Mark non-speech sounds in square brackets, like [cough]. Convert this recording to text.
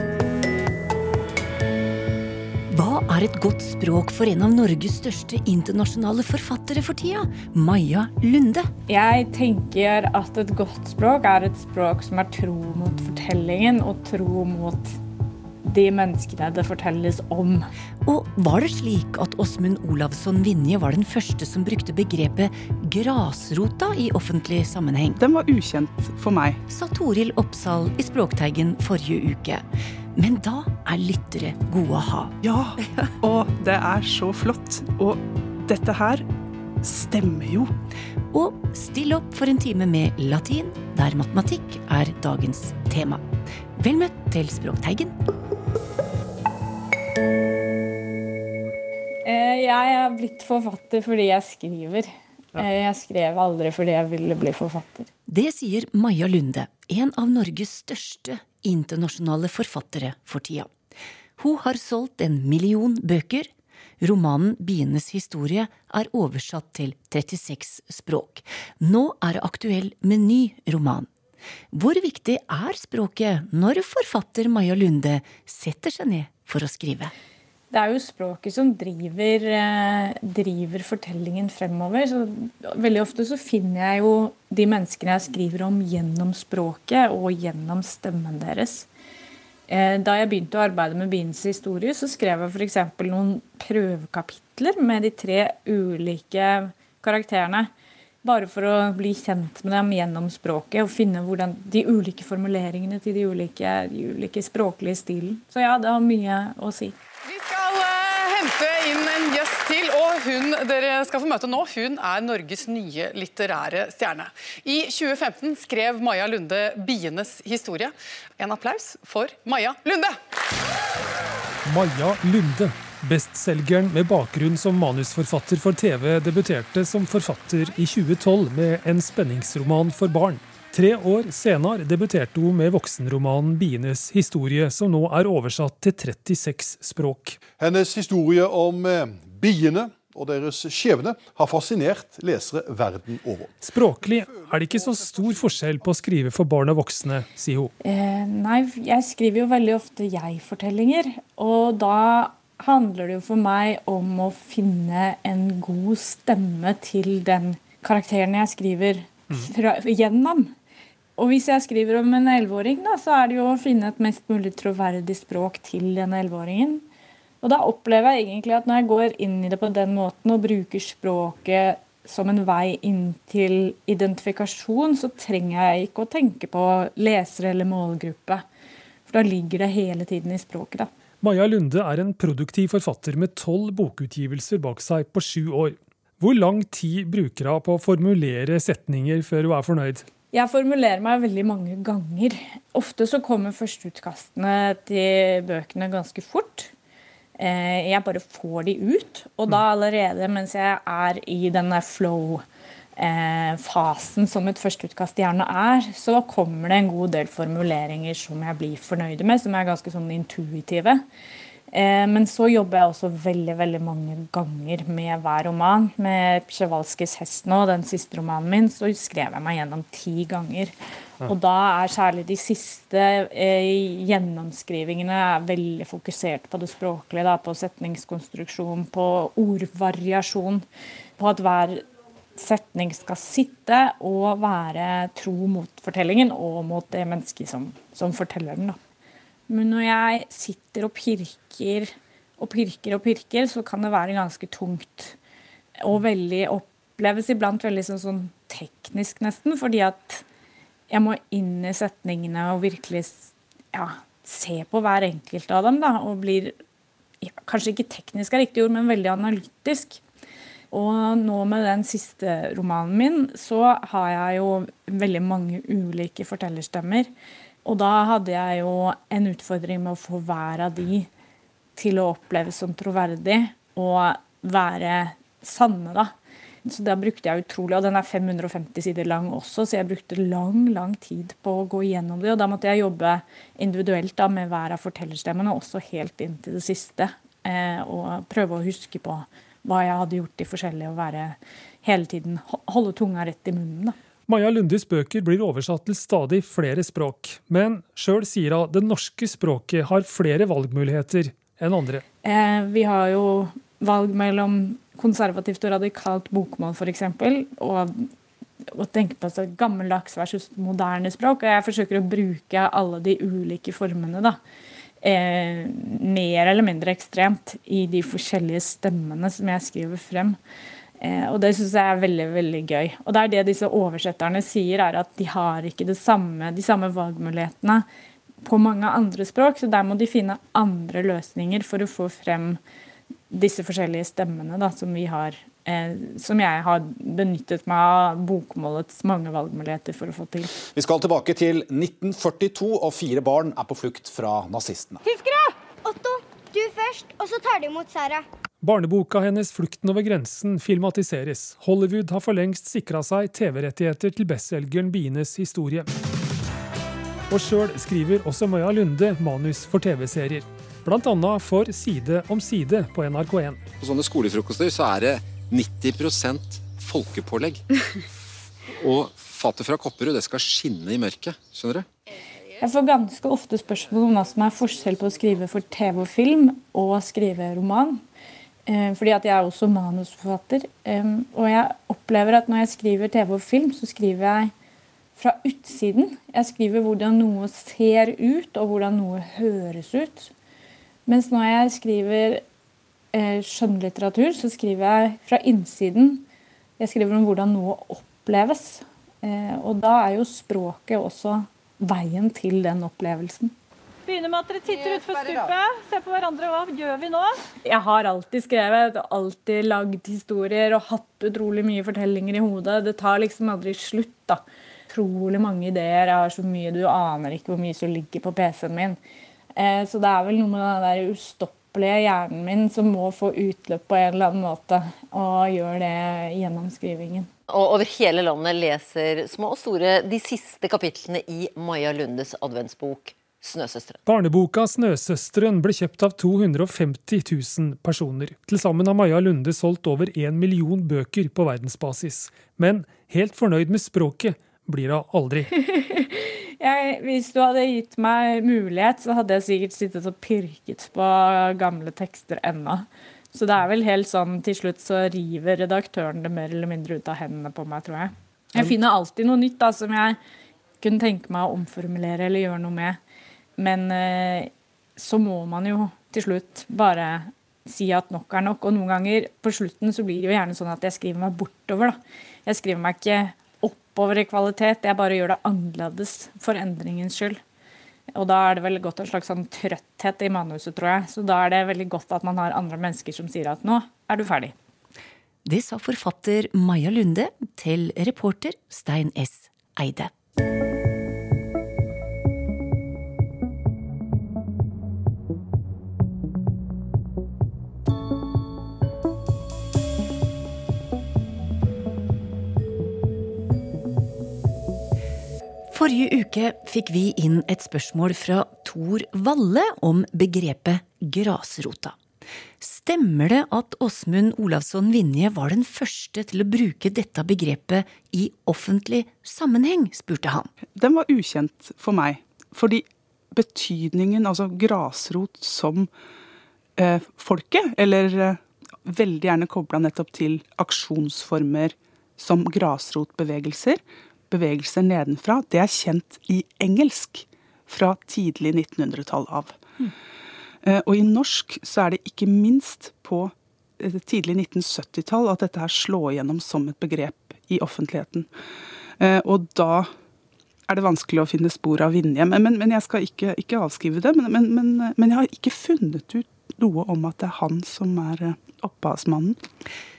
Hva er et godt språk for en av Norges største internasjonale forfattere for tida? Maja Lunde. Jeg tenker at et godt språk er et språk som er tro mot fortellingen og tro mot de menneskene det fortelles om. Og var det slik at Åsmund Olavsson Vinje var den første som brukte begrepet grasrota i offentlig sammenheng? Den var ukjent for meg. Sa Toril Oppsal i Språkteigen forrige uke. Men da er lyttere gode å ha. Ja, og det er så flott. Og dette her stemmer jo. Og still opp for en time med latin, der matematikk er dagens tema. Vel møtt til Språkteigen. Jeg er blitt forfatter fordi jeg skriver. Eh, Jeg skrev aldri fordi jeg ville bli forfatter. Det sier Maja Lunde, en av Norges største internasjonale forfattere for tida. Hun har solgt en million bøker. Romanen Bienes historie er oversatt til 36 språk. Nå er det aktuell med ny roman. Hvor viktig er språket når forfatter Maja Lunde setter seg ned for å skrive? Det er jo språket som driver, eh, driver fortellingen fremover. Så veldig ofte så finner jeg jo de menneskene jeg skriver om gjennom språket og gjennom stemmen deres. Eh, Da jeg begynte å arbeide med byens historie, så skrev jeg f.eks. noen prøvekapitler med de tre ulike karakterene. Bare for å bli kjent med dem gjennom språket og finne hvordan de ulike formuleringene til de ulike, de ulike språklige stilen. Så ja, det har mye å si. Hente inn en gjest til, og hun dere skal få møte nå, hun er Norges nye litterære stjerne. I 2015 skrev Maja Lunde 'Bienes historie'. En applaus for Maja Lunde! Maja Lunde, bestselgeren med bakgrunn som manusforfatter for TV, debuterte som forfatter i 2012 med en spenningsroman for barn. Tre år senere debuterte hun med voksenromanen 'Bienes historie', som nå er oversatt til 36 språk. Hennes historie om eh, biene og deres skjebne har fascinert lesere verden over. Språklig er det ikke så stor forskjell på å skrive for barn og voksne, sier hun. Eh, nei, jeg skriver jo veldig ofte jeg-fortellinger. Og da handler det jo for meg om å finne en god stemme til den karakteren jeg skriver fra, gjennom. Og hvis jeg skriver om en elleveåring, da, så er det jo å finne et mest mulig troverdig språk til den elleveåringen. Og da opplever jeg egentlig at når jeg går inn i det på den måten og bruker språket som en vei inn til identifikasjon, så trenger jeg ikke å tenke på lesere eller målgruppe. For da ligger det hele tiden i språket, da. Maja Lunde er en produktiv forfatter med tolv bokutgivelser bak seg på sju år. Hvor lang tid bruker hun på å formulere setninger før hun er fornøyd? Jeg formulerer meg veldig mange ganger. Ofte så kommer førsteutkastene til bøkene ganske fort. Eh, Jeg bare får de ut. Og da allerede mens jeg er i denne flow-fasen som et førsteutkast gjerne er, så kommer det en god del formuleringer som jeg blir fornøyd med, som er ganske sånn intuitive. Eh, Men så jobber jeg også veldig veldig mange ganger med hver roman. Med Psjevalskijs 'Hest' nå, den siste romanen min, så skrev jeg meg gjennom ti ganger. Og da er særlig de siste eh, gjennomskrivingene veldig fokusert på det språklige. Da, på setningskonstruksjon, på ordvariasjon. På at hver setning skal sitte og være tro mot fortellingen og mot det mennesket som, som forteller den. Da. Men når jeg sitter og pirker og pirker og pirker, så kan det være ganske tungt. Og veldig oppleves iblant veldig sånn, sånn teknisk, nesten. Fordi at jeg må inn i setningene og virkelig ja, se på hver enkelt av dem. Da, og blir ja, kanskje ikke teknisk er riktig ord, men veldig analytisk. Og nå med den siste romanen min, så har jeg jo veldig mange ulike fortellerstemmer. Og da hadde jeg jo en utfordring med å få hver av de til å oppleves som troverdig og være sanne, da. Så da brukte jeg utrolig, og Den er 550 sider lang også, så jeg brukte lang lang tid på å gå igjennom det. Og da måtte jeg jobbe individuelt da, med hver av fortellerstemmene, også helt inn til det siste. Eh, og prøve å huske på hva jeg hadde gjort i forskjellige, og være hele tiden holde tunga rett i munnen. da. Maja Lundis bøker blir oversatt til stadig flere språk, men sjøl sier hun det norske språket har flere valgmuligheter enn andre. Eh, vi har jo valg mellom konservativt og radikalt bokmål, f.eks., og å tenke på så gammeldags versus moderne språk. Og jeg forsøker å bruke alle de ulike formene, da. Eh, mer eller mindre ekstremt i de forskjellige stemmene som jeg skriver frem. Eh, og det syns jeg er veldig veldig gøy. Og det er det disse oversetterne sier, er at de har ikke samme, de samme valgmulighetene på mange andre språk, så der må de finne andre løsninger for å få frem disse forskjellige stemmene da, som vi har. Eh, som jeg har benyttet meg av bokmålets mange valgmuligheter for å få til. Vi skal tilbake til 1942, og fire barn er på flukt fra nazistene. Tyskere! Otto, du først, og så tar de imot Sara. Barneboka hennes 'Flukten over grensen' filmatiseres. Hollywood har for lengst sikra seg TV-rettigheter til bestselgeren 'Bienes historie'. Og sjøl skriver også Maja Lunde manus for TV-serier. Bl.a. for Side om side på NRK1. På sånne skolefrokoster så er det 90% folkepålegg. Og fatet fra Kopperud det skal skinne i mørket. Skjønner du? Jeg får ganske ofte spørsmål om hva som er forskjell på å skrive for TV og film og skrive roman. Eh, fordi at jeg er også manusforfatter. Og jeg opplever at når jeg skriver TV og film, så skriver jeg fra utsiden. Jeg skriver hvordan noe ser ut, og hvordan noe høres ut. Mens når jeg skriver eh, skjønnlitteratur, så skriver jeg fra innsiden. Jeg skriver om hvordan noe oppleves. Eh, og da er jo språket også veien til den opplevelsen. Begynner med at dere titter utfor stupet, ser på hverandre. Hva gjør vi nå? Jeg har alltid skrevet, alltid lagd historier og hatt utrolig mye fortellinger i hodet. Det tar liksom aldri slutt. da. Utrolig mange ideer. Jeg har så mye du aner ikke hvor mye som ligger på PC-en min. Eh, så det er vel noe med den der ustoppelige hjernen min som må få utløp på en eller annen måte, og gjør det gjennom skrivingen. Og over hele landet leser små og store de siste kapitlene i Maja Lundes adventsbok Snøsøsteren. Barneboka Snøsøsteren ble kjøpt av 250 000 personer. Til sammen har Maja Lunde solgt over én million bøker på verdensbasis. Men helt fornøyd med språket blir hun aldri. [laughs] jeg, hvis du hadde gitt meg mulighet, så hadde jeg sikkert sittet og pirket på gamle tekster ennå. Så det er vel helt sånn til slutt så river redaktøren det mer eller mindre ut av hendene på meg, tror jeg. Jeg finner alltid noe nytt da, som jeg kunne tenke meg å omformulere eller gjøre noe med. Men eh, så må man jo til slutt bare si at nok er nok. Og noen ganger på slutten så blir det jo gjerne sånn at jeg skriver meg bortover. da. Jeg skriver meg ikke oppover i kvalitet, jeg bare gjør det annerledes for endringens skyld. Og da er det vel godt en slags sånn trøtthet i manuset, tror jeg. Så da er det veldig godt at man har andre mennesker som sier at nå er du ferdig. Det sa forfatter Maja Lunde til reporter Stein S. Eide. Forrige uke fikk vi inn et spørsmål fra Tor Valle om begrepet grasrota. Stemmer det at Åsmund Olavsson Vinje var den første til å bruke dette begrepet i offentlig sammenheng, spurte han. Den var ukjent for meg, fordi betydningen, altså grasrot som eh, folket, eller eh, veldig gjerne kobla nettopp til aksjonsformer som grasrotbevegelser, bevegelser nedenfra, det er kjent i engelsk fra tidlig 1900-tall av. Mm. Og i norsk så er det ikke minst på eh, tidlig 1970-tall at dette her slår igjennom som et begrep i offentligheten. Eh, og da er det vanskelig å finne spor av Vinje. Men, men, men, jeg skal ikke, ikke avskrive det. Men, men, jeg har ikke funnet ut noe om at det er han som er opphavsmannen.